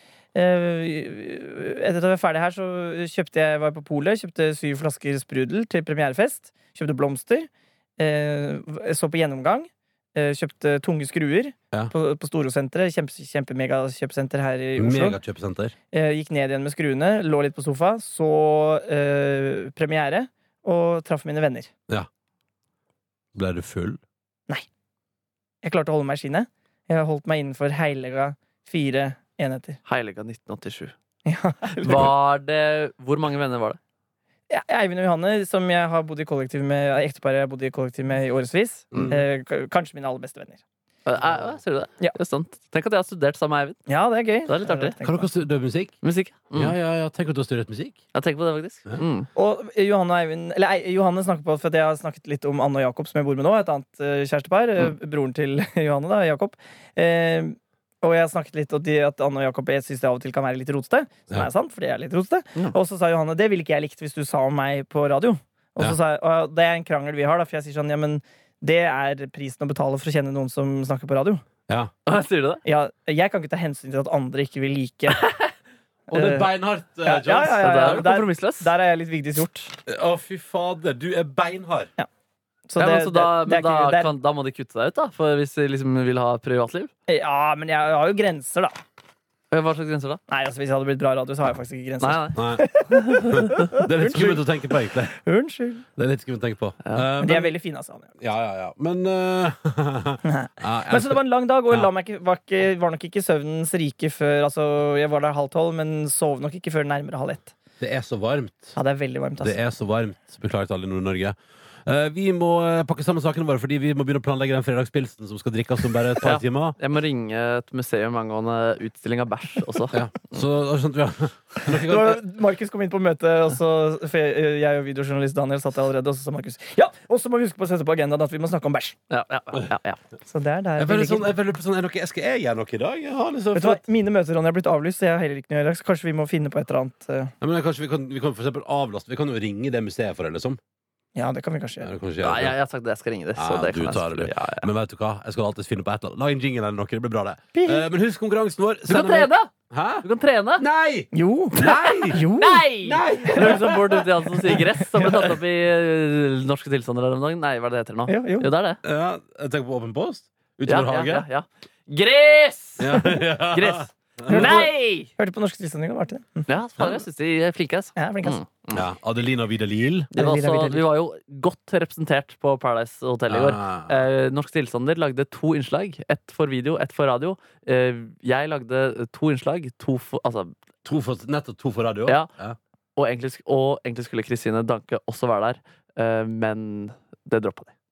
Eh, Etter at jeg var ferdig her, så kjøpte jeg var på polet. Kjøpte syv flasker sprudel til premierefest. Kjøpte blomster. eh, v- Så på gjennomgang. eh, Kjøpte tunge skruer Ja. på, på Storosenteret. Kjempe, kjempemegakjøpesenter her i Oslo. Megakjøpesenter. Eh, Gikk ned igjen med skruene, lå litt på sofa, så eh, premiere og traff mine venner. Ble du full? Jeg klarte å holde meg i skinnet. Jeg holdt meg innenfor heilega fire enheter. Heilige 1987. Ja. Var det Hvor mange venner var det? Ja, Eivind og Johanne, som jeg har bodd i kollektiv med ekteparet jeg har bodd i kollektiv med i årevis. Mm. eh, k- Kanskje mine aller beste venner. Eh, eh, Ser du det? Ja. Det er sant. Tenk at jeg har studert sammen med Eivind. Ja, det er gøy. Det er litt har jeg artig. tenkt Kan på. dere studere musikk? Musikk. Mm. Ja, ja, ja. Tenk at du har studert musikk. Jeg tenker på det, faktisk. Ja. Mm. Og eh, Johanne, og Eivind, eller, ei, Johanne snakker på For at jeg har snakket litt om Anne og Jakob, som jeg bor med nå. Et annet eh, kjærestepar. eh, Mm. Broren til Johanne, da. Jakob. Eh, og jeg har snakket litt om de, at Anne og Jakob jeg synes det av og til kan være litt rotete. Som Ja. er sant, fordi jeg er litt rotete. Ja. Og så sa Johanne det ville ikke jeg likt hvis du sa om meg på radio. Og, så Ja. sa jeg, og det er en krangel vi har, da, for jeg sier sånn ja, men det er prisen å betale for å kjenne noen som snakker på radio. Ja. Sier du det? Ja, jeg kan ikke ta hensyn til at andre ikke vil like. Og det Eh, er beinhardt, eh, ja, Jones. ja, ja, Ja, det ja, er jo der- kompromissløs. Der er jeg litt Vigdis Hjort. Å, fy fader. Du er beinhard. Så ja, men det- så da, det- det er men da, ikke- det er- kan, da må de kutte deg ut, da. For hvis de liksom vil ha et privatliv. Ja, men jeg har jo grenser, da. Eh, Hva slags grenser da? Nei, altså Hvis jeg hadde blitt bra radio, så har jeg faktisk ikke Nei, grenser. nei. Nei. Det er litt skummelt å tenke på, egentlig. Unnskyld. Det er litt skummelt å tenke på. Eh, Men de er veldig fine, altså. han, ja. Ja, ja, ja. Men eh, ja, jeg- Men så det var en lang dag, og jeg Ja. la meg ikke, var, ikke, var nok ikke søvnens rike før Altså, jeg var der halv tolv, men sov nok ikke før nærmere halv ett. det er så varmt. Ja, det er veldig varmt, altså. Det er så varmt. Beklager til alle i Nord-Norge. Eh, vi må eh, pakke sammen sakene våre, fordi vi må begynne å planlegge den fredagspilsen som skal drikkes om bare et par Ja. timer. Jeg må ringe et museum angående utstilling av bæsj også. Ja. Så da skjønte vi ja. Noe Det var, godt. Markus kom inn på møtet, og så, for jeg, jeg og videojournalist Daniel satt der allerede. Og så sa Markus ja, og så må vi huske på å sette på agendaen at vi må snakke om bæsj. Ja, ja, ja, ja. Så det er der Jeg vi føler ligger. sånn, jeg føler på sånn er noe, Skal jeg gjøre noe i dag? Jeg har liksom Vet du hva, Mine møter Ronny, har blitt avlyst, så jeg har heller ikke noe å gjøre. Så kanskje vi må finne på et eller annet. eh, Ja, men kanskje vi kan, vi kan for eksempel avlaste Vi kan jo ringe det museet for det, liksom. Ja, det kan vi kanskje Ja, gjøre. det kan kanskje ja gjøre det. jeg, jeg har sagt det, jeg skal ringe det. Så Ja, det du kan jeg tar det, du. selvfølgelig- Ja, ja. Men vet du hva? Jeg skal alltid finne på et eller annet. Lag en jingle eller noe. Det blir bra, det. Pihi. Eh, men husk konkurransen vår. Du Send en- kan trene! Hæ? Du kan trene! Nei! Jo! Nei! Jo! Nei! Nei! Det er liksom Bård Dutti Hansen som sier gress, som ble tatt opp i eh, Norske tilstander her om dagen. Nei, hva er det det heter nå? Jo, jo. det er det. Ja, jeg tenker på åpen post. Ja, Utover ja, ja, hage. ja. Gress! Ja. Gress! Ja. Nei! Hørte på norske tilstander, det var artig. det. Mm. Ja, faen, jeg syns de er flinke, altså. Ja, flink, altså. Mm. Ja, Adelina Vidalil. De var Videre, også, videre. vi var jo godt representert på Paradise Hotel i går. Ah. Eh, Norsk Tilstander lagde to innslag. Ett for video, ett for radio. Eh, jeg lagde to innslag, to for, altså, To for, nettopp to for radio. Ja. og, egentlig, sk- og egentlig skulle Kristine Danke også være der, eh, men det droppa de.